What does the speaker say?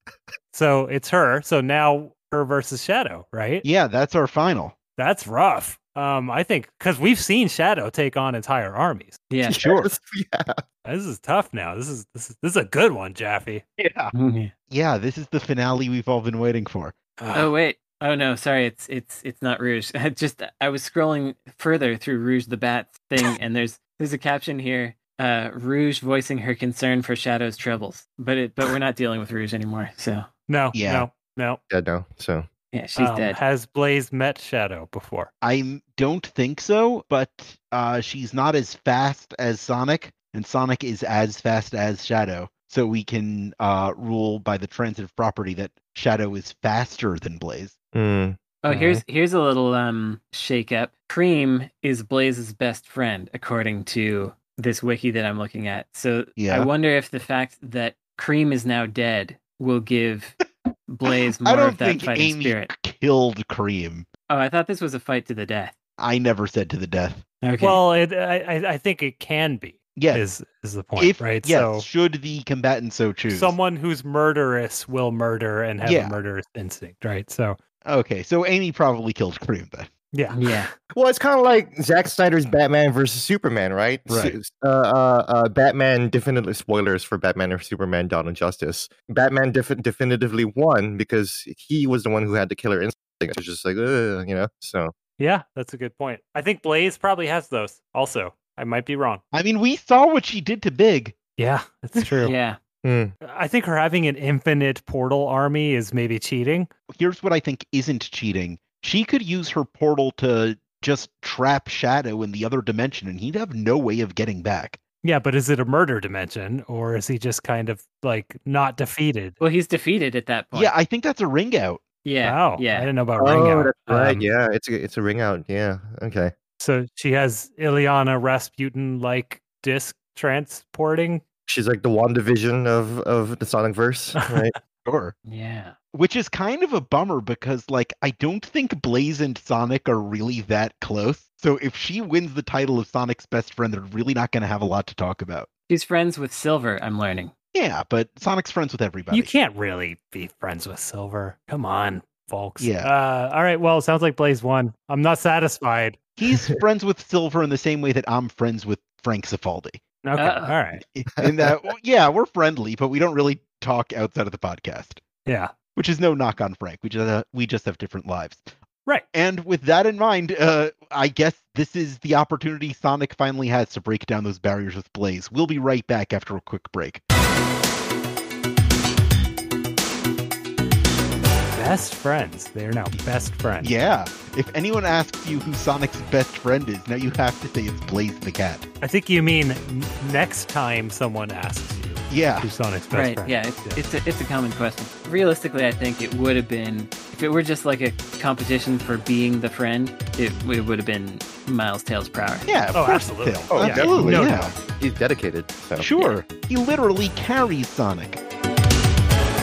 So it's her. So now her versus Shadow, right? yeah, that's our final. That's rough. Um, I think because we've seen Shadow take on entire armies. Yeah, Sure. yeah. This is tough now. This is this is this is a good one, Jaffe. Yeah. Yeah, this is the finale we've all been waiting for. Uh, Oh wait. Oh no, sorry. It's it's it's not Rouge. I just I was scrolling further through Rouge the Bat thing, and there's there's a caption here. Uh, Rouge voicing her concern for Shadow's troubles, but it but we're not dealing with Rouge anymore. So no, Yeah. no, no. Dead now. So yeah, she's Um, dead. Has Blaze met Shadow before? I m- don't think so, but uh, she's not as fast as Sonic, and Sonic is as fast as Shadow. So we can uh, rule by the transitive property that Shadow is faster than Blaze. mm, Oh, Mhm. Uh-huh. here's here's a little um shake up. Cream is Blaze's best friend, according to this wiki that I'm looking at. So Yeah. I wonder if the fact that Cream is now dead will give Blaze more I don't of that think fighting Amy spirit. killed Cream. Oh, I thought this was a fight to the death. I never said to the death. Okay. Well, it, I I- I think it can be. Yes. Is is the point, if right? yes, so should the combatant so choose? someone who's murderous will murder and have Yeah. a murderous instinct, right? So Okay, so Amy probably killed Cream then. yeah, yeah. Well, it's kind of like Zack Snyder's Batman versus Superman, right? S- Right. uh, uh, uh, Batman definitely spoilers for Batman or Superman: Dawn of Justice. Batman defi- definitively won because he was the one who had the killer instinct. It's just like, uh, you know. So yeah, that's a good point. I think Blaze probably has those also. I might be wrong. I mean, we saw what she did to Big. Yeah, that's true. Yeah. Hmm. I think her having an infinite portal army is maybe cheating. Here's what I think isn't cheating. She could use her portal to just trap Shadow in the other dimension, and he'd have no way of getting back. Yeah, but is it a murder dimension or is he just kind of like not defeated? Well, he's defeated at that point. Yeah, I think that's a ring out. Yeah. Wow. I Yeah. didn't know about ring Oh, out. that's right. Um, yeah, it's a, it's a ring out. Yeah. Okay. So she has Ilyana Rasputin like disc transporting. She's like the WandaVision of of the Sonic verse, right? Sure. Yeah. Which is kind of a bummer because, like, I don't think Blaze and Sonic are really that close. So if she wins the title of Sonic's best friend, they're really not going to have a lot to talk about. She's friends with Silver, I'm learning. Yeah, but Sonic's friends with everybody. You can't really be friends with Silver. Come on, folks. Yeah. Uh, all right. Well, it sounds like Blaze won. I'm not satisfied. He's friends with Silver in the same way that I'm friends with Frank Cifaldi. Okay. Uh-oh. all right. In that, yeah, we're friendly, but we don't really talk outside of the podcast. Yeah. which is no knock on Frank. We just uh, we just have different lives. Right. And with that in mind, uh, I guess this is the opportunity Sonic finally has to break down those barriers with Blaze. We'll be right back after a quick break. Best friends. They are now best friends. Yeah. If anyone asks you who Sonic's best friend is, now you have to say it's Blaze the cat. I think you mean n- next time someone asks you Yeah. who's Sonic's best Ah, right. friend. Yeah. It's, It's, a, it's a common question. Realistically, I think it would have been, if it were just like a competition for being the friend, it, it would have been Miles Tails per hour. Yeah. Of Oh, course absolutely. Phil. Oh, Oh, yeah. absolutely. No yeah. He's dedicated. So. Sure. He literally carries Sonic.